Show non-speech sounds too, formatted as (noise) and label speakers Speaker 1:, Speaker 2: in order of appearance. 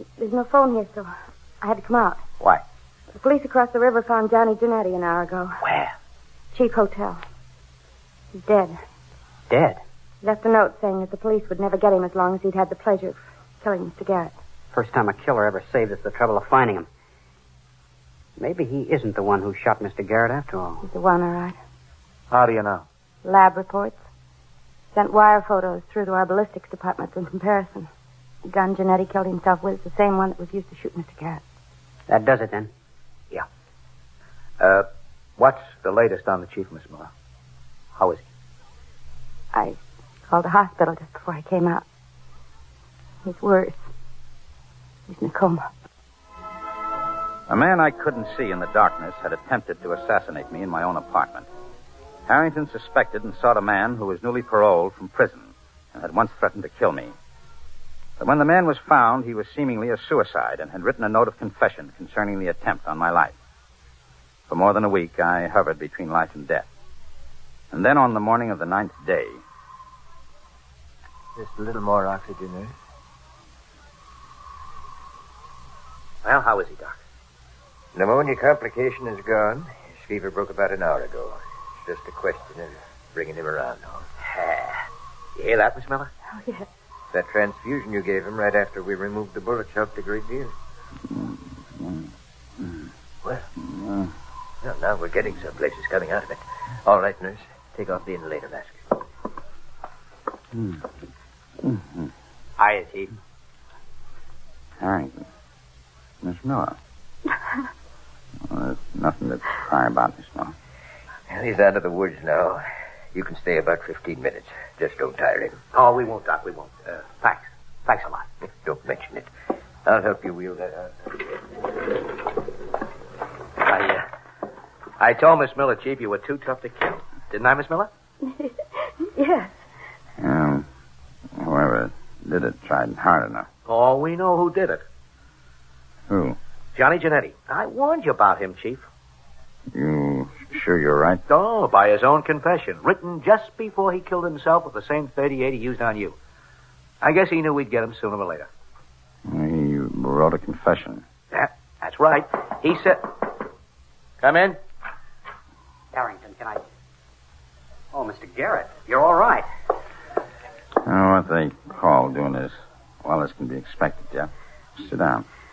Speaker 1: There's no phone here, so I had to come out.
Speaker 2: Why?
Speaker 1: The police across the river found Johnny Janetti an hour ago.
Speaker 2: Where?
Speaker 1: Cheap hotel. He's dead.
Speaker 3: Dead?
Speaker 1: Left a note saying that the police would never get him as long as he'd had the pleasure of killing Mr. Garrett.
Speaker 3: First time a killer ever saved us the trouble of finding him. Maybe he isn't the one who shot Mr. Garrett after all.
Speaker 1: He's the one, all right.
Speaker 2: How do you know?
Speaker 1: Lab reports. Sent wire photos through to our ballistics department for comparison. The gun Janetti killed himself with is the same one that was used to shoot Mr. Garrett.
Speaker 3: That does it then.
Speaker 2: Yeah. Uh, what's the latest on the chief, Miss Miller? How is he?
Speaker 1: I called the hospital just before I came out. He's worse. He's in a coma.
Speaker 4: A man I couldn't see in the darkness had attempted to assassinate me in my own apartment. Harrington suspected and sought a man who was newly paroled from prison and had once threatened to kill me. But when the man was found, he was seemingly a suicide and had written a note of confession concerning the attempt on my life. For more than a week, I hovered between life and death. And then on the morning of the ninth day.
Speaker 5: Just a little more oxygen, eh? nurse.
Speaker 2: Well, how is he, Doc?
Speaker 5: Pneumonia complication is gone. His fever broke about an hour ago. It's just a question of bringing him around home.
Speaker 2: You hear that, Miss Miller?
Speaker 1: Oh, yes.
Speaker 5: That transfusion you gave him right after we removed the bullets helped a great deal. Well, well, now we're getting someplace. It's coming out of it. All right, nurse. Take off the inhaler mask.
Speaker 2: Hi, is he?
Speaker 4: Harrington. Miss (laughs) Miller. well, there's nothing to cry about, Miss Miller.
Speaker 5: Well, he's out of the woods now. You can stay about 15 minutes. Just don't tire him.
Speaker 2: Oh, we won't, Doc. We won't. Uh, thanks. Thanks a lot.
Speaker 5: Don't mention it. I'll help you wheel that out.
Speaker 2: I, uh, I told Miss Miller, Chief, you were too tough to kill. Didn't I, Miss Miller?
Speaker 1: Yes.
Speaker 4: Um, whoever did it tried hard enough.
Speaker 2: Oh, we know who did it.
Speaker 4: Who?
Speaker 2: Johnny Janetti. I warned you about him, Chief.
Speaker 4: You sure you're right?
Speaker 2: Oh, by his own confession, written just before he killed himself with the same 38 he used on you. I guess he knew we'd get him sooner or later.
Speaker 4: He wrote a confession.
Speaker 2: Yeah, that's right. He said. Come in.
Speaker 3: Harrington, can I. Oh, Mr. Garrett, you're all right.
Speaker 4: Oh, what they call doing this, well, this can be expected, Jeff. Sit down.